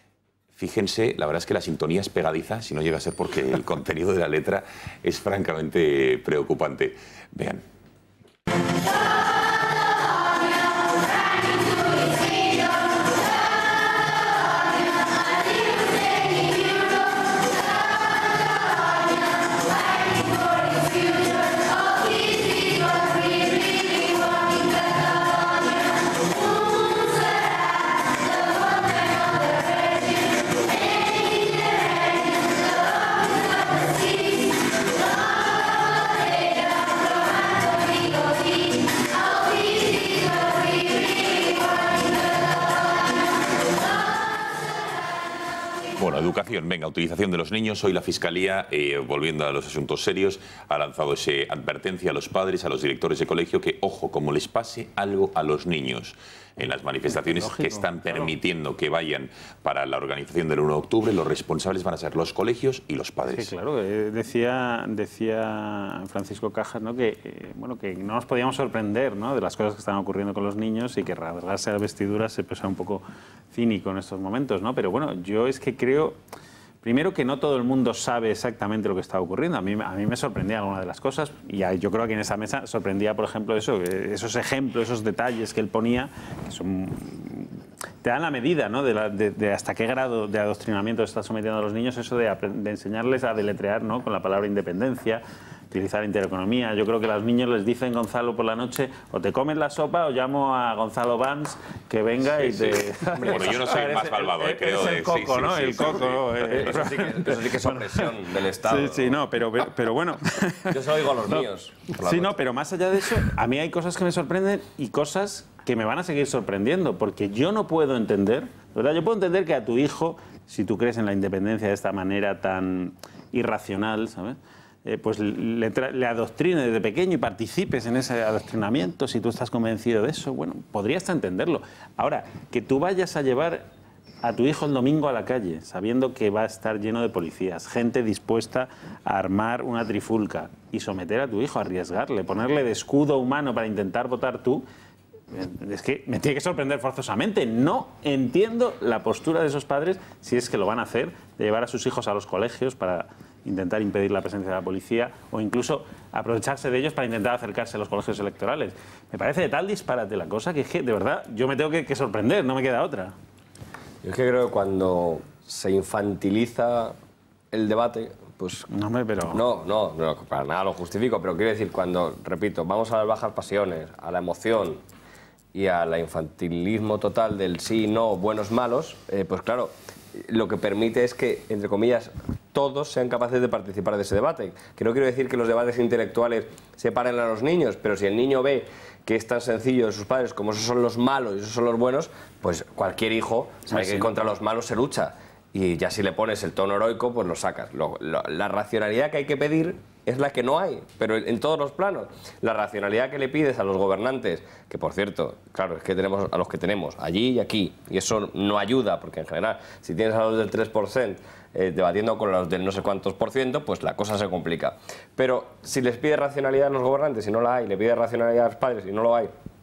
Fíjense, la verdad es que la sintonía es pegadiza, si no llega a ser porque el contenido de la letra es francamente preocupante. Vean. Venga, utilización de los niños. Hoy la Fiscalía, eh, volviendo a los asuntos serios, ha lanzado esa advertencia a los padres, a los directores de colegio, que, ojo, como les pase algo a los niños en las manifestaciones Lógico, que están permitiendo que vayan para la organización del 1 de octubre, los responsables van a ser los colegios y los padres. Sí, claro. eh, decía, decía Francisco Cajas ¿no? que, eh, bueno, que no nos podíamos sorprender ¿no? de las cosas que están ocurriendo con los niños y que rasgarse las vestiduras se pesa un poco cínico en estos momentos. ¿no? Pero bueno, yo es que creo... Primero que no todo el mundo sabe exactamente lo que está ocurriendo. A mí, a mí me sorprendía alguna de las cosas y a- yo creo que en esa mesa sorprendía, por ejemplo, eso, esos ejemplos, esos detalles que él ponía, son te dan la medida ¿no? de, la- de- hasta qué grado de adoctrinamiento está sometiendo a los niños eso de, de enseñarles a deletrear ¿no? con la palabra independencia, utilizar intereconomía. Yo creo que los niños les dicen, Gonzalo, por la noche, o te comes la sopa o llamo a Gonzalo Vans que venga y Sí, te... sí. Bueno, yo no soy el más malvado, eh, creo, el coco, sí, sí, ¿no? sí, el sí, coco. sí. eh, Eso sí que- eso sí que es opresión del Estado. Sí, sí, no, pero, pero, pero bueno. Yo se lo digo a los No. míos. Sí, noche. no, pero más allá de eso, a mí hay cosas que me sorprenden y cosas que me van a seguir sorprendiendo, porque yo no puedo entender, ¿verdad? Yo puedo entender que a tu hijo, si tú crees en la independencia de esta manera tan irracional, ¿sabes? Eh, pues le, le adoctrine desde pequeño y participes en ese adoctrinamiento, si tú estás convencido de eso, bueno, podría hasta entenderlo. Ahora, que tú vayas a llevar a tu hijo el domingo a la calle, sabiendo que va a estar lleno de policías, gente dispuesta a armar una trifulca y someter a tu hijo, arriesgarle, ponerle de escudo humano para intentar votar tú, eh, es que me tiene que sorprender forzosamente. No entiendo la postura de esos padres, si es que lo van a hacer, de llevar a sus hijos a los colegios para intentar impedir la presencia de la policía o incluso aprovecharse de ellos para intentar acercarse a los colegios electorales. Me parece de tal disparate la cosa que es que, de verdad, yo me tengo que, que sorprender, no me queda otra. Yo es que creo que cuando se infantiliza el debate, pues... No, pero... No, no, no, para nada lo justifico, pero quiero decir, cuando, repito, vamos a las bajas pasiones, a la emoción y al infantilismo total del sí, no, buenos, malos, eh, pues claro, lo que permite es que, entre comillas, todos sean capaces de participar de ese debate. Que no quiero decir que los debates intelectuales separen a los niños, pero si el niño ve que es tan sencillo de sus padres como esos son los malos y esos son los buenos, pues cualquier hijo sabe Sí, que sí. contra los malos se lucha. Y ya si le pones el tono heroico, pues lo sacas. Lo- lo- la racionalidad que hay que pedir es la que no hay, pero en todos los planos. La racionalidad que le pides a los gobernantes, que por cierto, claro, es que tenemos a los que tenemos allí y aquí, y eso no ayuda, porque en general, si tienes a los del 3% eh, debatiendo con los del no sé cuántos por ciento, pues la cosa se complica. Pero si les pide racionalidad a los gobernantes y no la hay, le pide racionalidad a los padres y no lo hay,